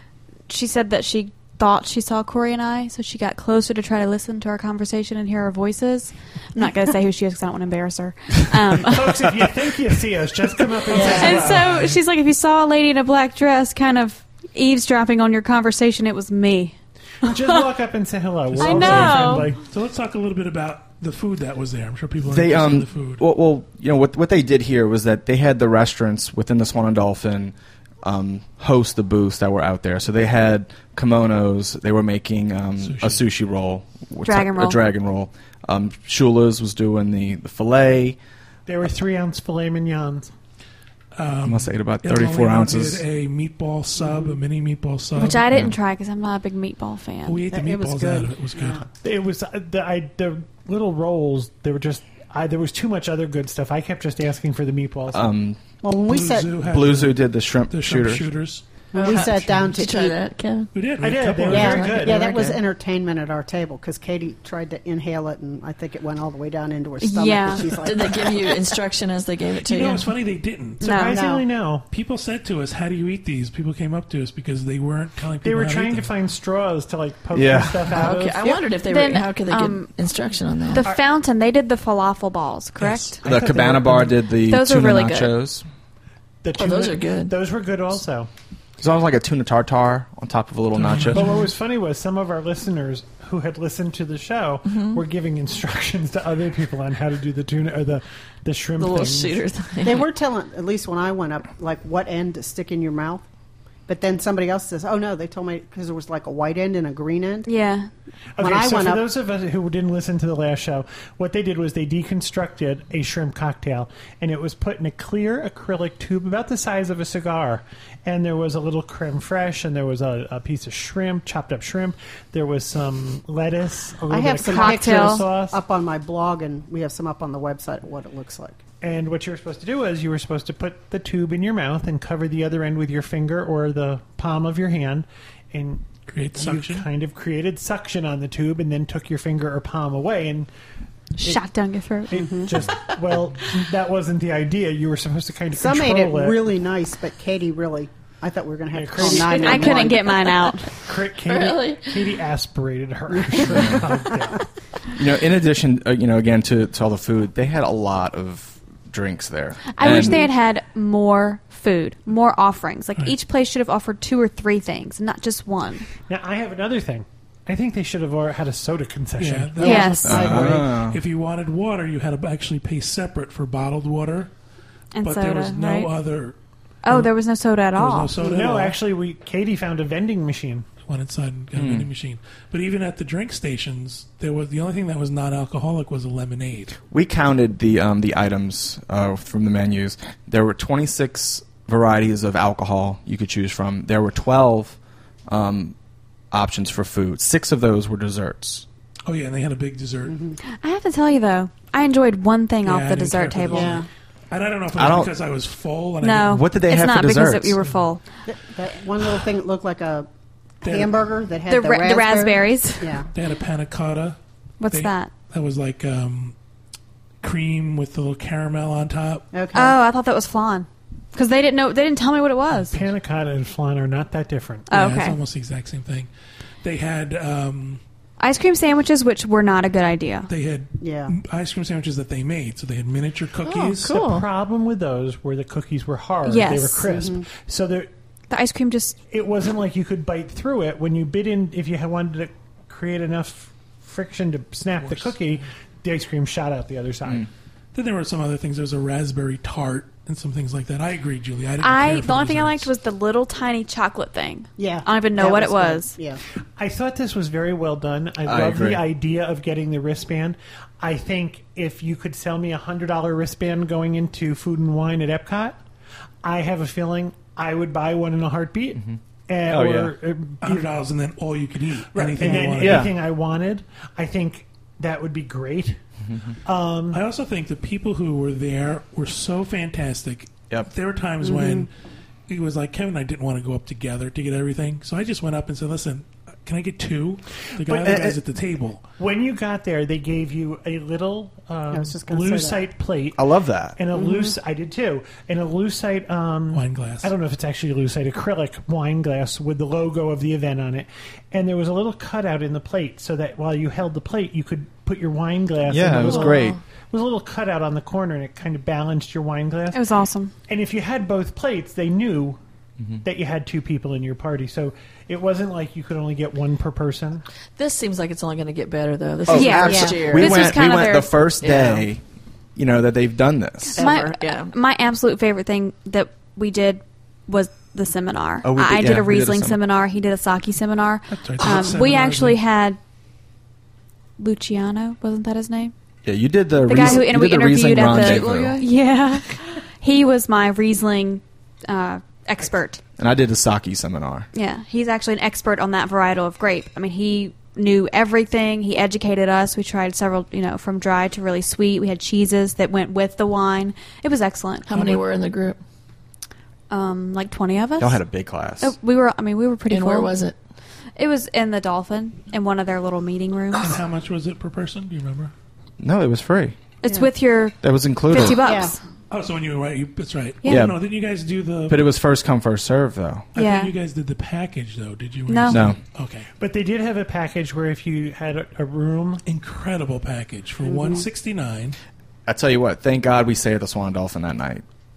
she said that she thought she saw Corey and I, so she got closer to try to listen to our conversation and hear our voices. I'm not going to say who she is because I don't want to embarrass her. Um, Folks, if you think you see us, just come up and say and so she's like, if you saw a lady in a black dress kind of eavesdropping on your conversation, it was me. Just walk up and say hello. We're I all very know. friendly. So let's talk a little bit about the food that was there. I'm sure people are they interested in um the food. Well, well you know what what they did here was that they had the restaurants within the Swan and Dolphin um, host the booths that were out there. So they had kimonos. They were making um, a sushi roll, what's Dragon that- roll. a dragon roll. Um, Shula's was doing the, the fillet. There were three ounce filet mignons. I must ate about Emily thirty four and I ounces. Did Um, a meatball sub, a mini meatball sub, Which I didn't try because I'm not a big meatball fan. We ate the It was meatballs good. out of it. It was good. It was uh, the I, the little rolls. They were just I, there was too much other good stuff. I kept just asking for the meatballs. Um, Well, when we Blue sat, Zoo had Blue the- Zoo did the shrimp, the shrimp shooters. shooters. when we sat down to Did you try eat, that, Kevin? We did. We I had did. a couple They of them. were yeah, very good. yeah, Very that was good. entertainment at our table because Katie tried to inhale it, and I think it went all the way down into her stomach. Yeah. and she's like, Did they give you instruction as they gave it to You you? know, it's funny they didn't. Oh, No. Surprisingly, no. People said to us, "How do you eat these?" People came up to us because they weren't telling people. They were how trying to, to eat find straws to like poke Yeah. the stuff out Oh, Okay, of. I wondered if they Then, were. How could they um, get instruction on that? the fountain, they did the falafel balls, correct? I thought The they Cabana were- Bar did the Those are tuna really good. nachos. The Oh, those tuna- are good. Those were good also. It's almost like a tuna tartar on top of a little nacho. But what was funny was some of our listeners who had listened to the show Mm-hmm. were giving instructions to other people on how to do the tuna or the the shrimp. the little things. shooter thing. they were telling, at least when I went up, like what end to stick in your mouth. But then somebody else says, "Oh no!" They told me because there was like a white end and a green end. Yeah. Okay, When I so went for up- those of us who didn't listen to the last show, what they did was they deconstructed a shrimp cocktail, and it was put in a clear acrylic tube about the size of a cigar. And there was a little creme fraiche, and there was a, a piece of shrimp, chopped up shrimp. There was some lettuce, a little I bit have of some cocktail cocktail pictures sauce. up on my blog, and we have some up on the website of what it looks like. And what you were supposed to do was you were supposed to put the tube in your mouth and cover the other end with your finger or the palm of your hand, and Create you suction. kind of created suction on the tube, and then took your finger or palm away and. Shot down your throat. It just well, that wasn't the idea. You were supposed to kind of Some ate it control really nice, but Katie really. I thought we were going to have to call Katie- nine. I couldn't get mine out. Cra- Katie, Really? Katie aspirated her. shrimp cocktail. You know, in addition, uh, you know, again to, to all the food, they had a lot of drinks there. I wish And- they had had more food, more offerings. Like each place should have offered two or three things, not just one. now I have another thing. I think they should have or- had a soda Yeah, concession. that Yes. Uh, was a side way. Ah. If you wanted water, you had to actually pay separate for bottled water. And but soda, there was no right? other. oh, there was no soda at There was all. no soda. at no, all. actually, we Katie found a vending machine. went inside and got a Hmm. vending machine. But even at the drink stations, there was the only thing that was non-alcoholic was a lemonade. we counted the um, the items uh, from the menus. There were 26 varieties of alcohol you could choose from. There were 12 um, options for food. Six of those were desserts. Oh yeah, and they had a big dessert. I have to tell you though, I enjoyed one thing Yeah, I Mm-hmm. off the didn't care dessert for the table. dessert. And I don't know if it was I don't- because I was full. And No, I What did they it's have for not because desserts? it- you were full. That, that one little thing that looked like a That- hamburger that had The, the, ra- the raspberry. raspberries. Yeah. didn't- they had a panna cotta. What's They- that? That was like um, cream with a little caramel on top. Okay. Oh, I thought that was flan because they didn't know. They didn't tell me what it was. Panna cotta and flan are not that different. Oh, Yeah, it's okay, almost the exact same thing. They had um, ice cream sandwiches, which were not a good idea. they had Yeah. Mm. m- ice cream sandwiches that they made. So they had miniature Oh, cookies. cool. The problem with those were the cookies were hard. They Yes. were crisp. So there, The ice cream just it wasn't like you could bite through it when you bit in if you had wanted to create enough friction to snap the cookie the ice cream shot out the other side Then there were some other things. There was a raspberry tart and some things like that. I agree, Julie. I didn't. I care for the only thing I desserts. liked was the little tiny chocolate thing. Yeah. I don't even know that what it was. good. Yeah. I thought this was very well done. I, I love agree. the idea of getting the wristband. I think if you could sell me a hundred dollar wristband going into food and wine at Epcot, I have a feeling I would buy one in a heartbeat. Mm-hmm. Eh, Oh, or yeah. uh, hundred dollars and then all you could eat. Anything and you then wanted. Yeah. anything I wanted, I think that would be great. Um, I also think the people who were there were so fantastic. Yep. There were times when it was like Kevin and I didn't want to go up together to get everything, so I just went up and said, "Listen, can I get two? The guy, But, the uh, guys uh, at the table." when you got there, they gave you a little um, was just gonna say that. Mm-hmm. lucite plate I love that. and a loose. I did too. And a lucite um, Wine glass. I don't know if it's actually lucite acrylic wine glass with the logo of the event on it. And there was a little cutout in the plate so that while you held the plate, you could put your wine glass. in Yeah, the it was little- great. It was a little cutout on the corner, and it kind of balanced your wine glass. It was awesome. And if you had both plates, they knew that you had two people in your party, so it wasn't like you could only get one per person. This seems like it's only going to get better, though. This Oh, is yeah, next yeah. year. We This was went. We kinda went their- the first Yeah. day. You know that they've done this. Ever, yeah. my absolute favorite thing that we did was the seminar. Oh, we I, I did- did a yeah, we did a Riesling sem- seminar. He did a sake seminar. That's right, Um, that's we seminar, actually isn't it? had Luciano. Wasn't that his name? Yeah, you did the. The guy Ries- who- you and did we the Riesling interviewed at the- rendezvous, Yeah, he was my Riesling uh, expert. and I did a sake seminar. Yeah, he's actually an expert on that varietal of grape. I mean, he knew everything. He educated us. We tried several, you know, from dry to really sweet. We had cheeses that went with the wine. It was excellent. How many were in the group? Um, like twenty of us. Y'all had a big class. Oh, we were. I mean, we were pretty. And where full. was it? It was in the Dolphin in one of their little meeting And rooms. how much was it per person? Do you remember? No, it was free. It's with your That was included. fifty bucks. Oh, so when you were right, you, that's right. Yeah. Well, Yeah. No, didn't you guys do the? But it was first come first serve though. I Yeah. think you guys did the package though. Did you? No. No. Okay. But they did have a package where if you had a, a room, Incredible package for sixty nine. I tell you what. Thank God we stayed at the Swan Dolphin that night.